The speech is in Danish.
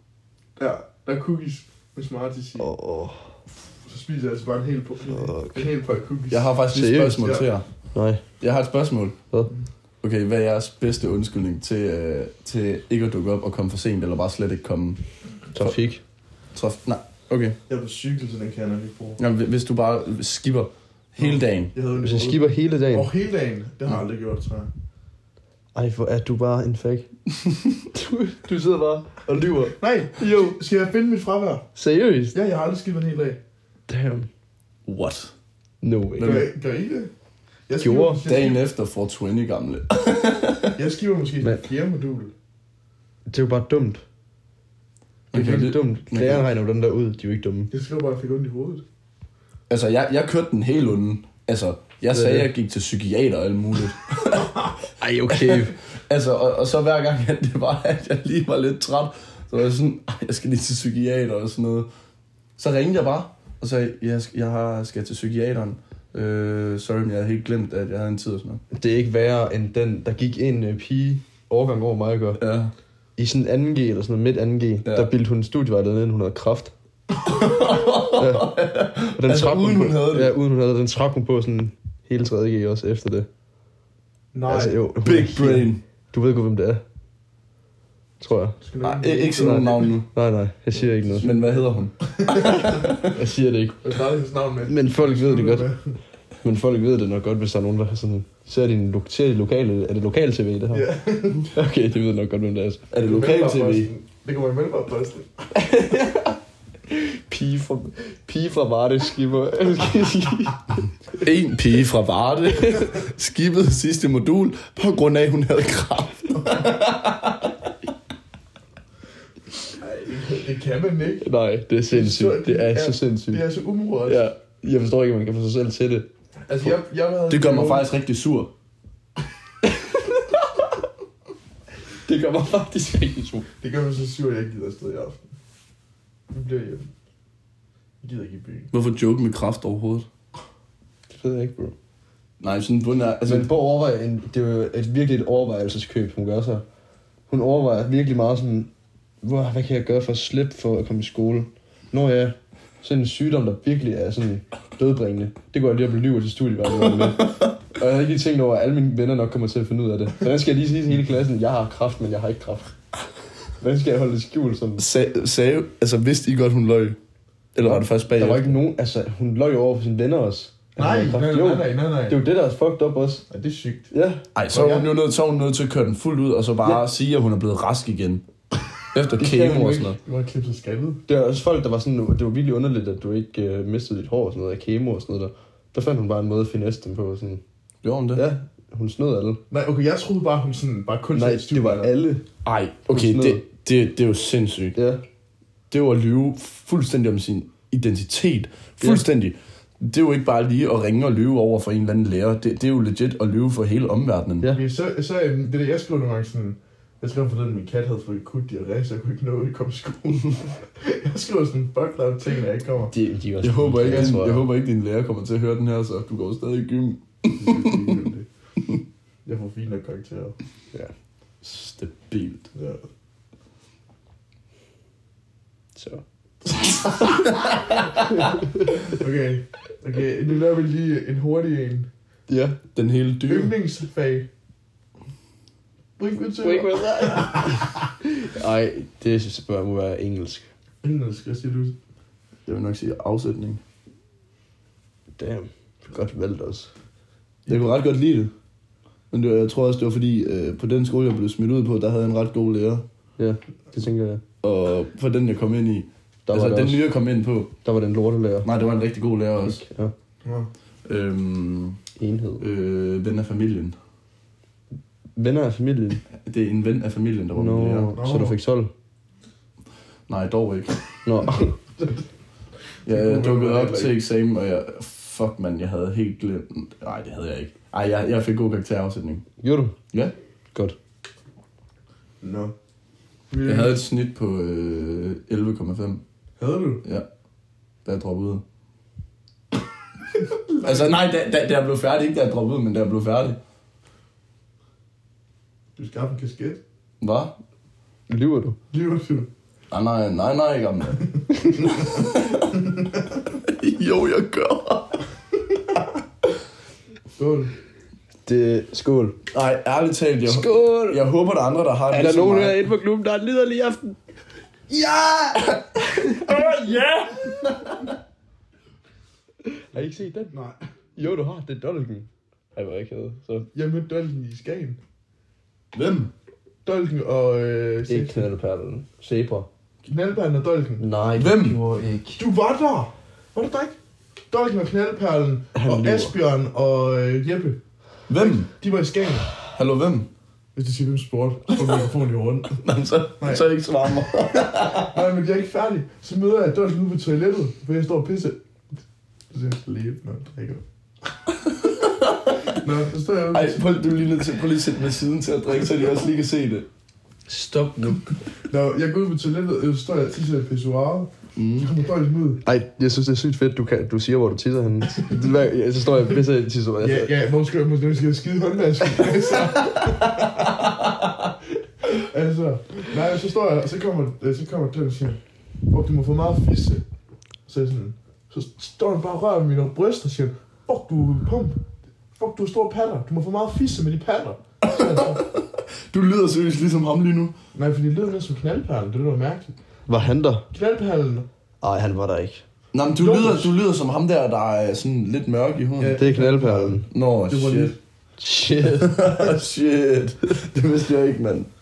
der, der er cookies med Smarties i. Åh, oh, Så spiser jeg altså bare en hel, po- Okay. en hel pakke cookies. Jeg har faktisk lige et Seriøst? spørgsmål til jer. nej. Jeg har et spørgsmål. Hvad? Okay, hvad er jeres bedste undskyldning til, øh, til ikke at dukke op og komme for sent, eller bare slet ikke komme? Trafik. Traf... Nej, okay. Jeg er på cykel, så den kan jeg nok ikke bruge. Jamen, hvis du bare skipper hele dagen. Jeg havde en Hvis jeg rød- skipper hele dagen. Og hele dagen, det har jeg aldrig gjort, tror jeg. Ej, hvor er du bare en fag. du, du sidder bare og lyver. Nej, Jo. skal jeg finde mit fravær? Seriøst? Ja, jeg har aldrig skippet en hel dag. Damn. What? No way. Gør, I- gør I det? Jeg skipper- Gjorde. jeg skipper- Dagen efter får 20 gamle. Jeg skipper måske Men- det fjerde modul. Det er jo bare dumt. Det er Man kan virkelig ikke- dumt. kan- Lærerne regner jo dem der ud, de er jo ikke dumme. Jeg skriver bare, at jeg fik ondt i hovedet. Altså, jeg, jeg kørte den hele unden. Altså, jeg Det er sagde, det. at jeg gik til psykiater og alt muligt. Ej, okay. altså, og, og så hver gang, at det var, at jeg lige var lidt træt, så var jeg sådan, "Ej, jeg skal lige til psykiater og sådan noget. Så ringede jeg bare, og sagde, jeg, skal- jeg har, skal til psykiateren. Øh, sorry, men jeg havde helt glemt, at jeg havde en tid og sådan noget. det er ikke værre end den, der gik en øh, pige overgang over mig og gør. Ja. I sådan 2G eller sådan noget midt 2G, Ja. ja. der bildte hun studievejleder ind, hun havde kraft. ja. Og den Altså, trak uden på, hun havde det? Ja, uden hun havde det. Den trak hun på sådan hele 3G også efter det. Nej, altså, jo, hun er Big helt- brain. Du ved godt, hvem det er. Tror jeg. skal du Nej, ikke- ikke, ikke sådan nogle navn nu. Nej, nej, jeg siger ikke noget. Men hvad hedder hun? Jeg siger det ikke. Jeg starter hendes navn med. Men folk ved det godt. Men folk ved det nok godt, hvis der er nogen, der har sådan... Ser de, en lo- ser de lokale... Er det lokal tv, det her? Ja. Okay, det ved nok godt, hvem det er. altså. Er det lokal tv? Det kommer i Mælkebarposten. Pige fra, pige fra Varde skipper. En pige fra Varde skibet sidste modul på grund af, at hun havde kraft. Nej, det kan man ikke. Nej, det er sindssygt. Det er så sindssygt. Det er så umordet. Ja, jeg forstår ikke, at man kan få sig selv til det. Altså, jeg, jeg havde Det gør mig faktisk rigtig sur. Det gør mig faktisk ikke tro. Det gør mig så sur, at jeg ikke gider afsted i aften. Nu bliver hjemme. Jeg gider ikke i byen. Hvorfor joke med kraft overhovedet? Det ved jeg ikke, bro. Nej, sådan bunden er... Altså, Altså, men Borg overvejer, en, det er jo et, virkelig et overvejelseskøb, hun gør sig. Hun overvejer virkelig meget sådan, wow, hvad kan jeg gøre for at slippe for at komme i skole? Nå ja, sådan en sygdom, der virkelig er sådan dødbringende. Det går jeg lige og bliver til studievejlederen med. Og jeg havde ikke lige tænkt over, at alle mine venner nok kommer til at finde ud af det. Så jeg skal jeg lige sige til hele klassen, jeg har kraft, men jeg har ikke kraft. Hvordan skal jeg holde det skjult? Sådan? Sag, sagde, altså vidste I godt, hun løg? Eller var det først Der bagefter? var ikke nogen, altså hun løj jo over for sine venner også. At hun Nej, havde kræft. nej, Jo, nej, nej, nej, nej. Det er jo det, der er fucked up også. Ja, det er sygt. Ja, Ej, så er hun jo nødt, så er hun nødt til at køre den fuldt ud, og så bare ja. sige, at hun er blevet rask igen. Efter kan hun kemo og ikke. sådan noget. Det var klippet skaldet. det er også folk, der var sådan, det var virkelig underligt, at du ikke øh, mistede dit hår og sådan noget, af kemo og sådan noget der. Der fandt hun bare en måde at finesse dem på. Sådan. Gjorde hun det? Ja, hun snød alle. Nej, okay, jeg troede bare, hun sådan bare kun Nej, sagde det var studievejleder. alle. Ej, okay, Hun snød. det, det, det er jo sindssygt. Ja. Det er jo at lyve fuldstændig om sin identitet. Fuldstændig. Det er jo ikke bare lige at ringe og lyve over for en eller anden lærer. Det, det er jo legit at lyve for hele omverdenen. Ja. Okay, så, så øhm, det der, jeg skrev nogle gange sådan... Jeg skrev forleden, at min kat havde fået akut diarré, så jeg kunne ikke nå at komme i skolen. jeg skrev sådan buckler af ting, når jeg ikke kommer. De, de var Jeg håber, ikke, jeg, din, tror, jeg jeg. håber ikke, din lærer kommer til at høre den her, så du går stadig i gym. Det er ligegyldigt. Jeg får fint nok karakterer. Stabilt. Ja. Så. Okay, okay, nu laver vi lige en hurtig en. Ja, den hele dybe. Yndlingsfag. Brinkkultur. Ej, det synes jeg må være engelsk. Engelsk, hvad siger du? Jeg vil nok sige afsætning. Damn. Du godt valgt også. Jeg kunne ret godt lide det. Men det, var- jeg tror også, det var fordi, øh, på den skole, jeg blev smidt ud på, der havde jeg en ret god lærer. Ja, det tænker jeg. Og for den, jeg kom ind i. Der Der altså, var, den den også, nye, jeg kom ind på. der var den lortelærer. Nej, det var en rigtig god lærer også. Ja, Nå. Øhm, enhed. øh, ven af familien. Venner af familien. Det er en ven af familien, der var Nå, min lærer. så du fik 12. Nej, dog ikke. Nå, Det Jeg kunne man dukkede op heller til ikke. eksamen, og jeg... Fuck, mand, jeg havde helt glemt... Nej, det havde jeg ikke. Ej, jeg, jeg fik god karakterafsætning. gjorde du? Ja. Godt. Nå. Mm. Jeg havde et snit på øh, 11,5. Havde du? Ja, da jeg droppede ud. altså nej, da, da, da jeg blev færdig, ikke da jeg droppede ud, men da jeg blev færdig. Du skaffede en kasket. Hvad? Lyver du? Lige du. Nej, nej, nej, nej, gamle. jo, jeg gør. Skål. Det skål. Nej, ærligt talt, jeg, Skål! jeg håber, der er andre, der har det Er der ligesom nogen mig. herinde på klubben, der er en liderlig aften? Ja! Åh, ja! Har I ikke set den? Nej. Jo, du har. Det er Dolken. Ej, hvor ikke havde. Så. Jeg mødte Dolken i Skagen. Hvem? Dolken og... Øh, Ikke knaldperlen. Zebra. Knaldperlen og Dolken. Nej, Hvem? det gjorde ikke. Du var der! Var du der ikke? Dolken og Knaldperlen Han og lyver. Asbjørn og øh, Jeppe. Hvem? De var i Skagen. Hallo, hvem? Hvis de siger, hvem sport, så får mikrofonen i hånden. Nej, så, Nej. så ikke svare mig. Nej, men jeg er ikke færdig. Så møder jeg Dolken ude på toilettet, hvor jeg står og pisse. Så siger jeg, læbe, når jeg drikker. Nå, så står jeg ude. Ej, prøv, du er lige nødt til, prøv lige at sætte med siden til at drikke, så de også lige kan se det. Stop nu. Nå, jeg går ud på toilettet, og så står jeg og tisser i pissoaret. Mm. Så kommer Dolken ud. Ej, jeg synes, det er sygt fedt, du, kan, du siger, hvor du tisser henne. Det var- ja, Så står jeg og pisser i tisser. Ja, ja, måske, måske, måske jeg skide håndvask. altså. altså, nej, så står jeg, og så kommer, øh, så kommer Dolken og siger, fuck, du må få meget fisse. Så er jeg sådan, så står han bare og rører ved mine bryster og siger, fuck, du er pump. Fuck, du har store patter. Du må få meget fisse med de patter. Så er jeg sådan, Du lyder seriøst ligesom ham lige nu. Nej, fordi det lyder mere som knaldperlen, det lyder mærkeligt. Var han der? Knaldperlen, Nej, han var der ikke. Nå, men du Jo, lyder, men- du lyder som ham der, der er sådan lidt mørk i huden. Ja. Det er knaldperlen. Nå, det var lidt. shit. Shit. shit. Det vidste jeg ikke, mand.